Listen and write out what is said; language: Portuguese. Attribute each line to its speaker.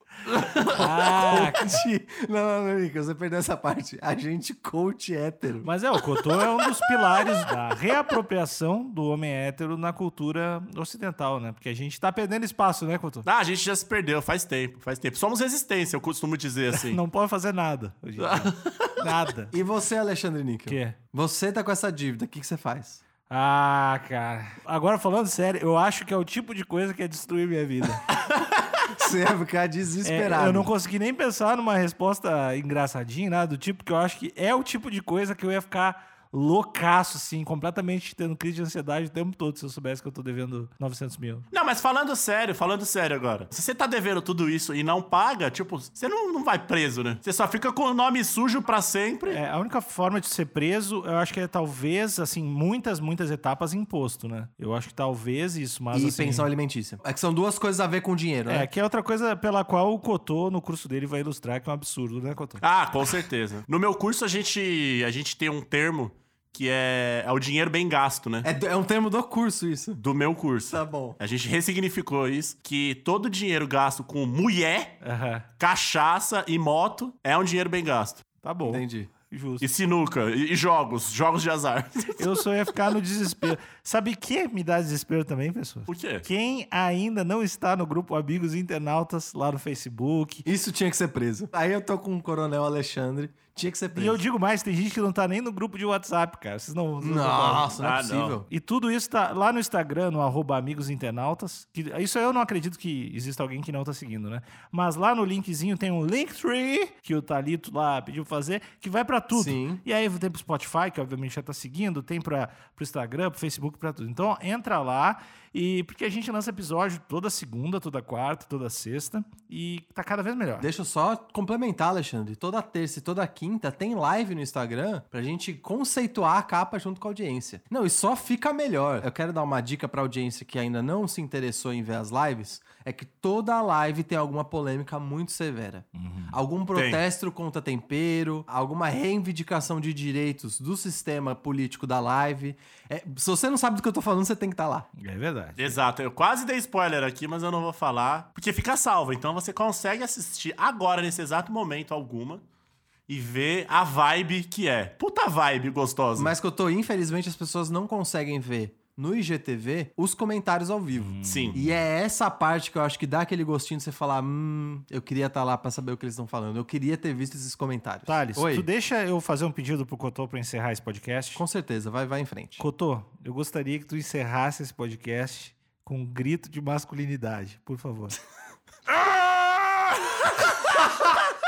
Speaker 1: ah,
Speaker 2: Coach- não, não, não, Nico, você perdeu essa parte. A gente coach hétero.
Speaker 1: mas é, o Cotô é um dos pilares da reapropriação do homem hétero na cultura ocidental, né? Porque a gente tá perdendo espaço, né, Cotô?
Speaker 3: Ah, a gente já se perdeu, faz tempo, faz tempo. Somos resistência, eu costumo dizer assim.
Speaker 1: Não pode fazer nada. Hoje em dia. nada.
Speaker 2: E você, Alexandre Níquel?
Speaker 1: Quê?
Speaker 2: Você tá com essa dívida, o que, que você faz?
Speaker 1: Ah, cara. Agora falando sério, eu acho que é o tipo de coisa que é destruir minha vida.
Speaker 2: Você ia ficar
Speaker 1: É,
Speaker 2: desesperado.
Speaker 1: eu não consegui nem pensar numa resposta engraçadinha, nada do tipo, que eu acho que é o tipo de coisa que eu ia ficar loucaço, assim, completamente tendo crise de ansiedade o tempo todo, se eu soubesse que eu tô devendo 900 mil.
Speaker 3: Não, mas falando sério, falando sério agora. Se você tá devendo tudo isso e não paga, tipo, você não, não vai preso, né? Você só fica com o nome sujo pra sempre.
Speaker 1: É, a única forma de ser preso, eu acho que é talvez, assim, muitas, muitas etapas imposto, né? Eu acho que talvez isso, mas
Speaker 2: e
Speaker 1: assim...
Speaker 2: pensão alimentícia. É que são duas coisas a ver com dinheiro, né?
Speaker 1: É, que é outra coisa pela qual o Cotô, no curso dele, vai ilustrar que é um absurdo, né, Cotô?
Speaker 3: Ah, com certeza. No meu curso, a gente, a gente tem um termo que é, é o dinheiro bem gasto, né?
Speaker 2: É, do- é um termo do curso isso.
Speaker 3: Do meu curso.
Speaker 2: Tá bom.
Speaker 3: A gente ressignificou isso, que todo dinheiro gasto com mulher,
Speaker 1: Aham.
Speaker 3: cachaça e moto é um dinheiro bem gasto.
Speaker 1: Tá bom,
Speaker 2: Entendi.
Speaker 1: justo.
Speaker 3: E sinuca, e, e jogos, jogos de azar.
Speaker 1: Eu só ia ficar no desespero. Sabe o que me dá desespero também, pessoal?
Speaker 3: Por quê?
Speaker 1: Quem ainda não está no grupo Amigos Internautas lá no Facebook.
Speaker 2: Isso tinha que ser preso. Aí eu tô com o coronel Alexandre, tinha que ser
Speaker 1: E
Speaker 2: preso.
Speaker 1: eu digo mais, tem gente que não tá nem no grupo de WhatsApp, cara. Vocês não. vocês não sabem.
Speaker 2: Nossa, não é
Speaker 3: Ah,
Speaker 2: possível.
Speaker 3: não.
Speaker 1: E tudo isso tá lá no Instagram, no arroba Amigos Internautas. que- isso eu não acredito que exista alguém que não tá seguindo, né? Mas lá no linkzinho tem um Linktree, que o Thalito lá pediu fazer, que vai pra tudo.
Speaker 2: Sim.
Speaker 1: E aí tem pro Spotify, que obviamente já tá seguindo, tem pra, pro Instagram, pro Facebook, pra tudo. Então entra lá E porque a gente lança episódio toda segunda, toda quarta, toda sexta e tá cada vez melhor.
Speaker 2: Deixa eu só complementar, Alexandre. Toda terça e toda quinta tem live no Instagram pra gente conceituar a capa junto com a audiência. Não, e só fica melhor. Eu quero dar uma dica pra audiência que ainda não se interessou em ver as lives. É que toda live tem alguma polêmica muito severa. Algum protesto contra tempero, alguma reivindicação de direitos do sistema político da live. É, se você não sabe do que eu tô falando, você tem que estar lá.
Speaker 1: É verdade.
Speaker 3: Exato, eu quase dei spoiler aqui, mas eu não vou falar, porque fica salvo. Então você consegue assistir agora, nesse exato momento, alguma, e ver a vibe que é. Puta vibe gostosa.
Speaker 2: Mas que eu tô, infelizmente, as pessoas não conseguem ver no IGTV os comentários ao vivo.
Speaker 3: Sim.
Speaker 2: E é essa parte que eu acho que dá aquele gostinho de você falar: hum, eu queria estar lá pra saber o que eles estão falando. Eu queria ter visto esses comentários.
Speaker 1: Thales,
Speaker 2: Oi.
Speaker 1: tu deixa eu fazer um pedido pro Cotô pra encerrar esse podcast?
Speaker 2: Com certeza, vai, vai em frente.
Speaker 1: Cotô, eu gostaria que tu encerrasse esse podcast com um grito de masculinidade, por favor.